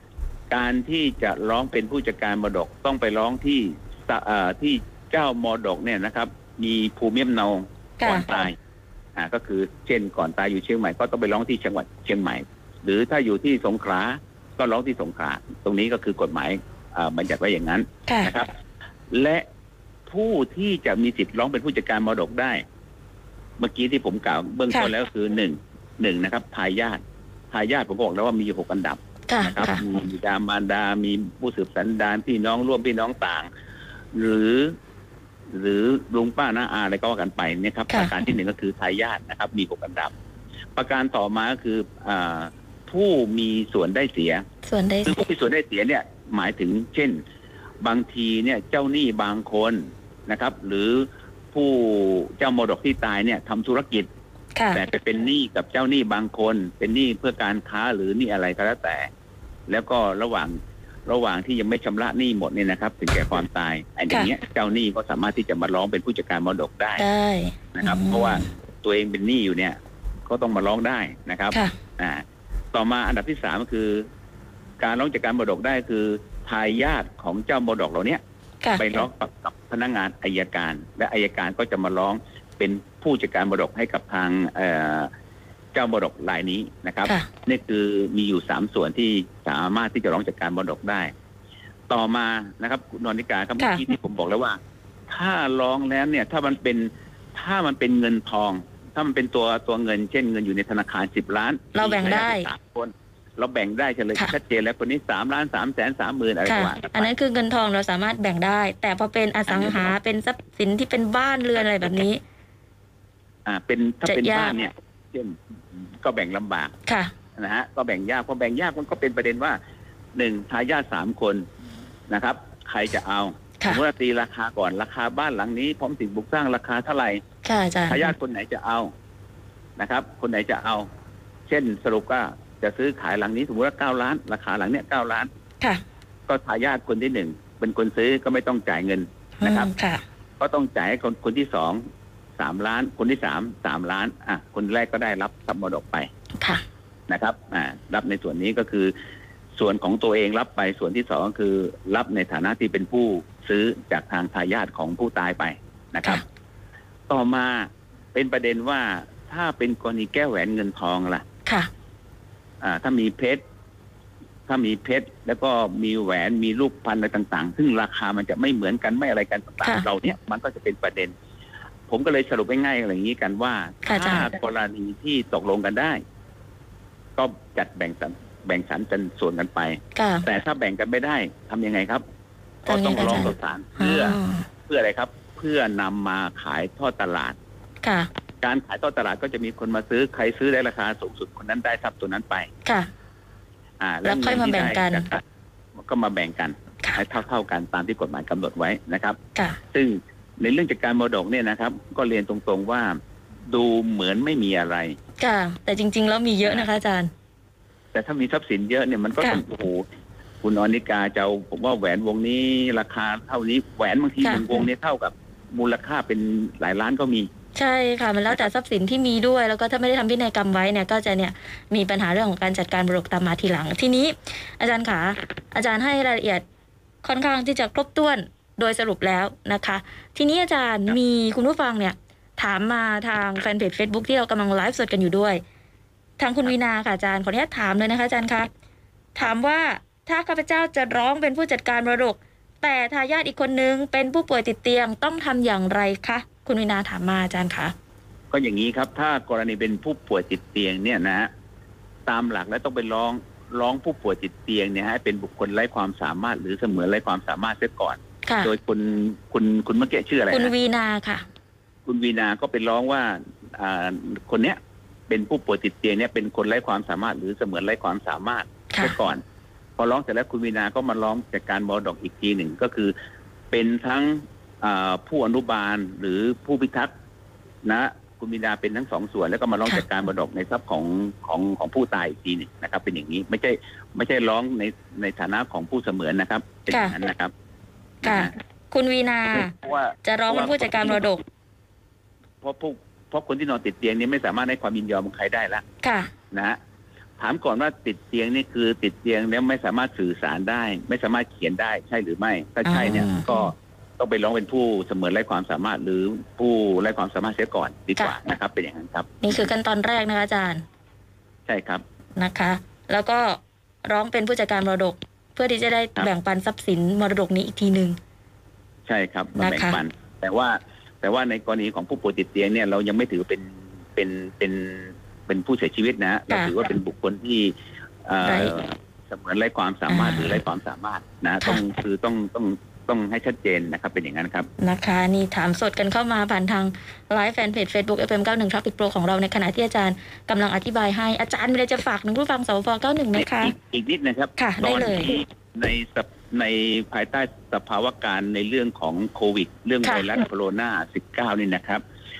การที่จะร้องเป็นผู้จัดการมรดกต้องไปร้องที่ศาเอ่อที่เจ้ามรดกเนี่ยนะครับ มีภูมิลำเนา ก่อน ค่ะ ตาย อ่า ก็คือเช่นก่อนตายอยู่เชียงใหม่ก็ต้องไปร้องที่จังหวัดเชียงใหม่ หรือถ้าอยู่ที่สงขลา ก็ร้องที่สงขลาตรงนี้ก็คือกฎหมายเอ่อบัญญัติไว้อย่างนั้น ค่ะ นะครับ และผู้ที่จะมีสิทธิ์ร้องเป็นผู้จัดการมรดกได้ เมื่อกี้ที่ผมกล่าวเบื้องต้น ค่ะ แล้วคือหนึ่งหนึ่งนะครับทายาททายาทผมบอกแล้วว่ามีอยู่หกอันดับ ค่ะ นะครับ ค่ะ มีบิดามารดา มีผู้สืบสันดานพี่น้องร่วมพี่น้องต่าง หรือ หรือลุงป้าน้าอาอะไรก็ว่ากันไปเนี่ยครับ ค่ะ ประการที่หนึ่งก็คือทายาทนะครับ มีหกอันดับ ประการต่อมาก็คืออาผู้มีส่วนได้เสีย ส่วนได้ คือผู้มีส่วนได้เสียเนี่ยหมายถึงเช่น บางทีเนี่ยเจ้าหนี้บางคนนะครับ หรือผู้เจ้ามรดกที่ตายเนี่ยทำธุรกิจ ค่ะ แต่ไปเป็นหนี้กับเจ้าหนี้บางคน เป็นหนี้เพื่อการค้าหรือหนี้อะไรก็แล้วแต่ แล้วก็ระหว่างระหว่างที่ยังไม่ชำระหนี้หมดเนี่ยนะครับ ถึงแก่ความตายอันอย่างเงี้ยเจ้าหนี้ก็สามารถที่จะมาร้องเป็นผู้จัดการมรดกได้ ได้ นะครับ อืม เพราะว่าตัวเองเป็นหนี้อยู่เนี่ย ก็ต้องมาร้องได้นะครับ ค่ะ อ่าต่อมาอันดับที่สามก็คือ การร้องจัดการมรดกได้คือทายาทของเจ้ามรดกเหล่าเนี้ย ค่ะ ไปร้องกับกับพนักงานอายการ และอายการก็จะมาร้องเป็นผู้จัดการมรดกให้กับทางเอ่อเจ้ามรดกรายนี้นะครับ ค่ะ นี่คือมีอยู่สามส่วนที่สามารถที่จะร้องจัดการมรดกได้ ต่อมานะครับคุณนนทิกาครับเมื่อ ค่ะ กี้ที่ผมบอกแล้วว่า ถ้าร้องแล้วเนี่ย ถ้ามันเป็นถ้ามันเป็นเงินทอง ถ้ามันเป็นตัวตัวเงิน เช่นเงินอยู่ในธนาคารสิบล้าน เราแบ่งได้ มีสามคน เราแบ่งได้เฉลย ค่ะ ชัดเจนแล้วคนนี้สามล้านสามแสนสามหมื่นอะไร ค่ะ กว่ากันไป อันนั้นคือเงินทองเราสามารถแบ่งได้ แต่พอเป็นอสังหาเป็นทรัพย์สินที่เป็นบ้านเรือนอะไรแบบนี้ อ่าเป็นถ้า จะ เป็น ยาก บ้านเนี่ยเช่นก็แบ่งลำบาก ค่ะ นะฮะก็แบ่งยากพอแบ่งยากมันก็เป็นประเด็นว่าหนึ่งทายาทสามคนนะครับ ใครจะเอาส ค่ะ มมติว่าตีราคาก่อนราคาบ้านหลังนี้ พร้อมสิ่งบุกสร้างราคาเท่าไหร่ ค่ะอาจารย์ ทายาทคนไหนจะเอานะครับ คนไหนจะเอา เช่นสรุปว่าจะซื้อขายหลังนี้สมมติว่าเก้าล้าน ราคาหลังเนี้ยเก้าล้าน ค่ะ ก็ทายาทคนที่หนึ่งเป็นคนซื้อก็ไม่ต้องจ่ายเงิน อื นะครับ มค่ะ ก็ต้องจ่ายให้คนคนที่สองสามล้าน คนที่สามสามล้านอ่ะคนแรกก็ได้รับทรัพย์มรดกไป ค่ะ นะครับอ่ารับในส่วนนี้ก็คือ ส่วนของตัวเองรับไปส่วนที่สองก็คือ รับในฐานะที่เป็นผู้ซื้อจากทางทายาทของผู้ตายไปนะครับ ค่ะ ต่อมาเป็นประเด็นว่าถ้าเป็นกรณีแก้วแหวนเงินทองล่ะ ค่ะ อ่าถ้ามีเพชร ถ้ามีเพชร แล้วก็มีแหวนมีรูปพันอะไรต่าง ๆ ซึ่งราคามันจะไม่เหมือนกันไม่อะไรกันต่าง ค่ะ ๆเราเนี้ยมันก็จะเป็นประเด็น ผมก็เลยสรุปง่ายๆอะไรอย่างนี้กันว่า ค่ะอาจารย์ ถ้ากรณีที่ตกลงกันได้ ก็จัดแบ่งสรรแบ่งสรรเป็นส่วนกันไป ค่ะ แต่ถ้าแบ่งกันไม่ได้ทำยังไงครับ ก็ต้อง ทำยังไงอาจารย์ ร้องต่อศาลเพื่ออ อ เพื่ออะไรครับ เพื่อนำมาขายทอดตลาด ค่ะ การขายทอดตลาดก็จะมีคนมาซื้อใครซื้อได้ราคาสูงสุดคนนั้นได้ทรัพย์ตัวนั้นไป ค่ะ อ่า แล้วค่อยมาแบ่งกัน เงิที่ได้จากการก็มาแบ่งกัน ค่ะ ให้เท่าๆกันตามที่กฎหมายกำหนดไว้นะครับ ค่ะ ซึ่งในเรื่องจัดการมรดกเนี่ยนะครับ ก็เรียนตรงๆว่า ดูเหมือนไม่มีอะไร ค่ะ แต่จริง ๆ แล้วมีเยอะนะคะอาจารย์ แต่ถ้ามีทรัพย์สินเยอะเนี่ยมันก็ ค่ะ ต้องโอ้โหคุณอนิกาจะเอาผมว่าแหวนวงนี้ราคาเท่านี้แหวนบางที ค่ะ หนึ่งวงเนี่ยเท่ากับมูลค่าเป็นหลายล้านก็มี ใช่ค่ะ มันแล้วแต่ทรัพย์สินที่มีด้วย แล้วก็ถ้าไม่ได้ทำพินัยกรรมไว้เนี่ยก็จะเนี่ยมีปัญหาเรื่องของการจัดการบรกตามมาทีหลัง ทีนี้ อาจารย์ขาอาจารย์ให้รายละเอียดค่อนข้างที่จะครบถ้วนโดยสรุปแล้วนะคะ ทีนี้อาจารย์ ครับ มีคุณผู้ฟังเนี่ย ถามมาทางแฟนเพจ Facebook ที่เรากำลังไลฟ์สดกันอยู่ด้วย ทางคุณวีนาค่ะอาจารย์ขออนุญาตถามเลยนะคะอาจารย์คะถามว่าถ้าข้าพเจ้าจะร้องเป็นผู้จัดการมรดก แต่ทายาทอีกคนนึงเป็นผู้ป่วยติดเตียงต้องทำอย่างไรคะคุณวินาถามมาอาจารย์คะ ก็อย่างนี้ครับ ถ้ากรณีเป็นผู้ป่วยติดเตียงเนี่ยนะฮะตามหลักแล้วต้องไปร้องร้องผู้ป่วยติดเตียงเนี่ยฮะให้เป็นบุคคลไร้ความสามารถ หรือเสมือนไร้ความสามารถเสียก่อน ค่ะ โดยคุณคุณคุณเมื่อกี้ชื่ออะไร คุณ นะ วีนาค่ะ คุณวีนาก็ไปร้องว่าอ่าคนเนี้ยเป็นผู้ป่วยติดเตียงเนี่ยเป็นคนไร้ความสามารถ หรือเสมือนไร้ความสามารถ ค่ะ เสียก่อน พอร้องเสร็จแล้วคุณวีนาก็มาร้องจากการมรดกอีกทีหนึ่งก็คือ เป็นทั้งอ่าผู้อนุบาลหรือผู้พิทักษ์นะคุณวีนาเป็นทั้งสองส่วน แล้วก็มาร้อง ค่ะ จากการมรดกในทรัพย์ของของของผู้ตายอีกทีหนึ่งนะครับ เป็นอย่างนี้ไม่ใช่ไม่ใช่ร้องในในฐานะของผู้เสมือนนะครับ เป็นอย่างนั้นนะครับ ค่ะ คุณวีนา เพราะว่า จะร้องเป็นผู้จัดการมรดก เพราะผู้เพราะคนที่นอนติดเตียงนี้ไม่สามารถให้ความยินยอมของใครได้ละ ค่ะ นะฮะถามก่อนว่าติดเตียงนี่คือติดเตียงแล้วไม่สามารถสื่อสารได้ ไม่สามารถเขียนได้ใช่หรือไม่ ถ้าใช่เนี่ย อ่า ก็ต้องไปร้องเป็นผู้เสมือนไร้ความสามารถหรือผู้ไร้ความสามารถเสียก่อนดีกว่านะครับ เป็นอย่างนั้นครับ นี่คือขั้นตอนแรกนะคะอาจารย์ ใช่ครับ นะคะ แล้วก็ ร้องเป็นผู้จัดการมรดก เพื่อที่จะได้ ครับ แบ่งปันทรัพย์สินมรดกนี้อีกทีหนึ่ง ใช่ครับมา นะคะ แบ่งปัน แต่ว่าแต่ว่าในกรณีของผู้ป่วยติดเตียงเนี่ยเรายังไม่ถือเป็นเป็นเป็นเป็นผู้เสียชีวิตนะฮะเราถือว่าเป็นบุคคลที่เอ่อ ไร้ เสมือนไร้ความสามารถ อ่า หรือไร้ความสามารถนะ ค่ะ ต้องคือต้องต้องต้องให้ชัดเจนนะครับ เป็นอย่างนั้นครับ นะคะนี่ถามสดกันเข้ามาผ่านทางไลฟ์แฟนเพจ Facebook FM91 Traffic Pro ของเราในขณะที่อาจารย์กำลังอธิบายให้อาจารย์มีอะไรจะฝากถึงผู้ฟังสวพ91ไหมคะ อีกอีกนิดนะครับ ค่ะ ต ได้ อน เลย นี้ในสภในภายใต้สภาวะการในเรื่องของโควิด เรื่อง ค่ะ ไวรัสโคโรนา19นี่นะครับ